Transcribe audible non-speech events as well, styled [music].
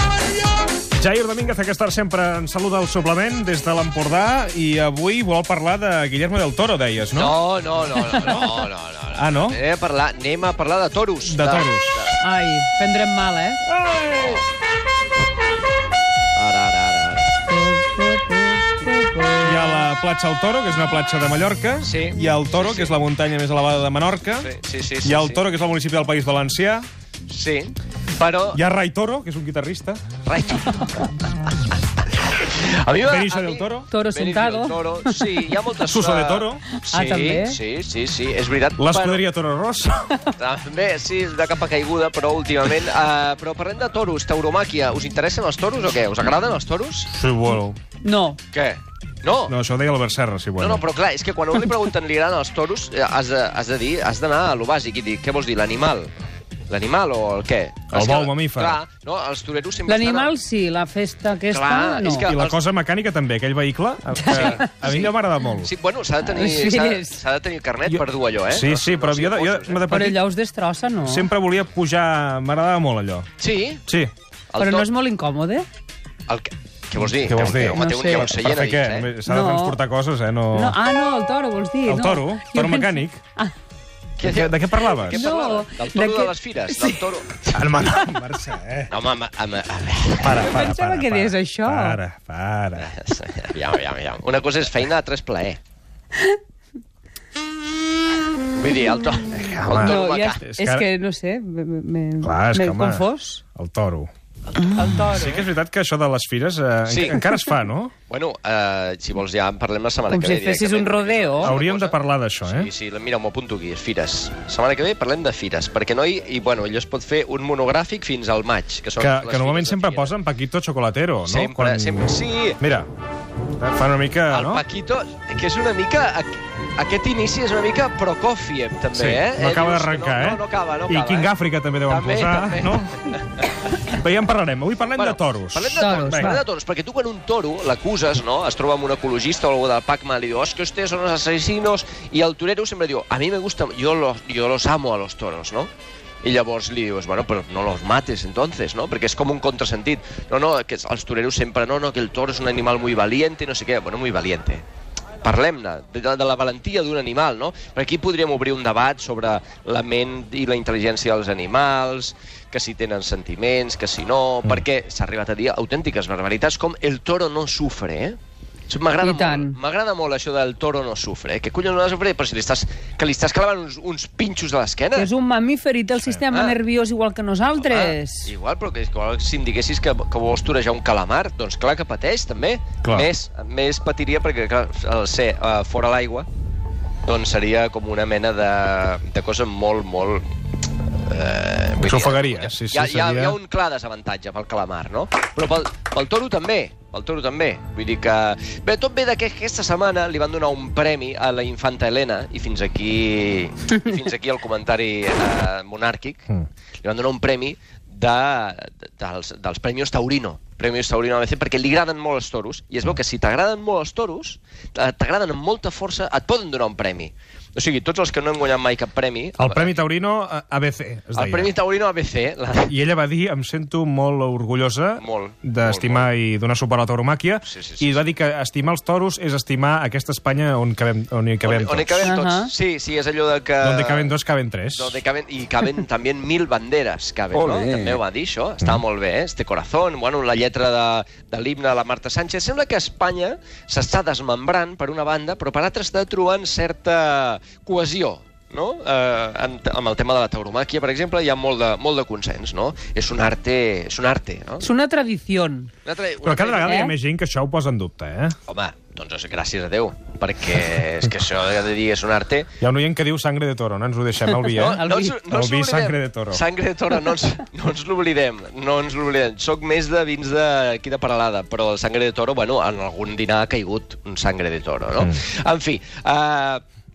Jair Domínguez, aquest estar sempre ens saluda al suplement des de l'Empordà i avui vol parlar de Guillermo del Toro, deies, no? No, no, no, no, no, no, no. Ah, no? Anem a parlar, anem a parlar de toros. De toros. Ai, prendrem mal, eh? Ara, ara, ara, ara. Hi ha la platja El Toro, que és una platja de Mallorca. Sí. Hi ha el Toro, Sí, sí. que és la muntanya més elevada de Menorca. Sí, sí, sí, sí, Hi ha el sí. Toro, que és el municipi del País Valencià. Sí, però... Hi ha Ray Toro, que és un guitarrista. Rai. A mi Benicio del Toro. Toro Benicio Suncado. del Toro. Sí, hi ha moltes... eh, Suso de Toro. Sí, Ah, també? sí, sí, sí, és veritat. L'escuderia Toro Rosso. Però, també, sí, és de capa caiguda, però últimament... Uh, però parlem de toros, tauromàquia. Us interessen els toros o què? Us agraden els toros? Si vol. No. Què? No? No, això ho deia Albert Serra, si vol. No, no, però clar, és que quan a un li pregunten li agraden els toros, eh, has de, has de dir, has d'anar a lo bàsic i dir, què vols dir, l'animal? L'animal o el què? El És que- bou mamífer. Clar, no, els toreros sempre L'animal sí, la festa aquesta Clar, no. és que- I la cosa mecànica també, aquell vehicle, que a mi sí. allò m'agrada molt. Sí, bueno, s'ha de, tenir, Sí, s'ha és. s'ha de tenir el carnet Jo- per dur allò, eh? Sí, sí, però s'hi jo, de- jo fotos, de eh? Però petit allò us destrossa, no? sempre volia pujar... M'agradava molt allò. eh? Sí, Sí. el Però no to- és molt incòmode? El... que- Què vols dir? Què vols Que- dir? Que, home, No té un, sé. hi ha un per seient a fer què? dins, eh? S'ha de No. transportar coses, eh? No... No. Ah, no, el toro, vols dir. El no. toro? Jo Toro penso- mecànic? Ah, De, què, de què De Què parlaves? No, parlava? Del toro d'aquest- de les fires, del toro... Hermano, Mercè, eh? No, home, home, home, a veure... Para, para, pensava para, que deies para. això. Para, para. Aviam, aviam, aviam. Una cosa és feina, altra és plaer. Vull dir, el to... El no, toro no, ja, ja... És és, que és ara- que no sé, m- m- Clar, és m'he que, home... confós. El toro. El toro. eh? Sí que és veritat que això de les fires eh, Sí. sí. encara es fa, [laughs] no? Bueno, eh, si vols ja en parlem la setmana Com que si ve. fessis un directament, rodeo. perquè és una Hauríem cosa- de parlar d'això, eh? Sí, sí, la- mira, m'ho apunto aquí, fires. Setmana que ve parlem de fires, perquè no hi... I, bueno, allò es pot fer un monogràfic fins al maig, que són Que, les que normalment fires de sempre fira. posen Paquito Chocolatero, no? Sempre, sempre, sí. Mira, fa una mica, El Ah, no? Paquito, que és una mica... aqu- Aquest inici és una mica Prokofiev, també, Sí, eh? no Eh, acaba dius, d'arrencar, no, eh? No, no acaba, no I acaba. King eh? Africa també deuen També, posar, també. no? [laughs] Bé, ja en parlarem. Avui parlem de toros. Parlem de Toros, toros, va. parlem de toros, perquè tu quan un toro l'acuses, no?, es troba amb un ecologista o algú del PACMA, li diu, es que ustedes son los asesinos, i el torero sempre diu, a mi me gusta, yo los, yo los amo a los toros, no? I llavors li dius, bueno, però no los mates, entonces, no? Perquè és com un contrasentit. No, no, que els toreros sempre, no, no, que el toro és un animal muy valiente, no sé què. Bueno, muy valiente. Parlem-ne, de, de la valentia d'un animal, no? Per aquí podríem obrir un debat sobre la ment i la intel·ligència dels animals, que si tenen sentiments, que si no, Mm. perquè s'ha arribat a dir autèntiques barbaritats com el toro no sufre, eh? Això M'agrada I tant. molt, m'agrada molt això del toro no sufre. Eh? Que collons no ha de sufrir? Però si li estàs, que li estàs clavant uns, uns pinxos a l'esquena. Que és un mamífer i té el sistema Ah. nerviós igual que nosaltres. Home, igual, però que, que si em diguessis que, que vols torejar un calamar, doncs clar que pateix, també. Clar. Més, més patiria perquè, clar, el ser uh, fora l'aigua doncs seria com una mena de, de cosa molt, molt... Eh, vull dir, S'ofegaria, sí, sí, hi, ha, hi, ha, seria- hi ha un clar desavantatge pel calamar, no? Però pel, pel toro també, pel toro també. Vull dir que... Bé, tot ve de que aquesta setmana li van donar un premi a la infanta Helena i fins aquí, i fins aquí el comentari eh, monàrquic. Mm. Li van donar un premi de, de, dels, dels Premios Taurino. Premios Taurino ABC, perquè li agraden molt els toros. I es veu que si t'agraden molt els toros, eh, t'agraden amb molta força, et poden donar un premi. O sigui, tots els que no hem guanyat mai cap premi... El Premi Taurino eh, ABC, es deia. el Premi Taurino ABC... La... I ella va dir, em sento molt orgullosa Molt, d'estimar i donar suport a la tauromàquia, Sí, sí, sí, i va dir que estimar els toros és estimar aquesta Espanya on, cabem, on hi cabem on, on hi tots. cabem tots. Ahà. Sí, sí, és allò de que... Donde caben dos, caben tres. Donde caben, I caben també mil banderes, caben, no? Olé. També ho va dir, això. Mm. Estava molt bé, eh? Este corazón, bueno, la lletra de, de l'himne de la Marta Sánchez. Sembla que Espanya s'està desmembrant, per una banda, però per altra està trobant certa cohesió, no? Eh, en, amb el tema de la tauromàquia, per exemple, hi ha molt de, molt de consens, no? És un arte, és un arte, no? És una tradició. Una altra- una Però cada altra- vegada hi Eh? ha més gent que això ho posa en dubte, eh? Home, doncs gràcies a Déu, perquè és que això de dir és un arte... Hi ha un oient que diu sangre de toro, no ens ho deixem al [laughs] vi, eh? No, no, El vi. ens- no ens El vi, l'oblidem. sangre de toro. Sangre de toro, no ens, no ens l'oblidem. No ens l'oblidem. Soc més de vins de aquí de Paralada, però el sangre de toro, bueno, en algun dinar ha caigut un sangre de toro, no? En fi, eh,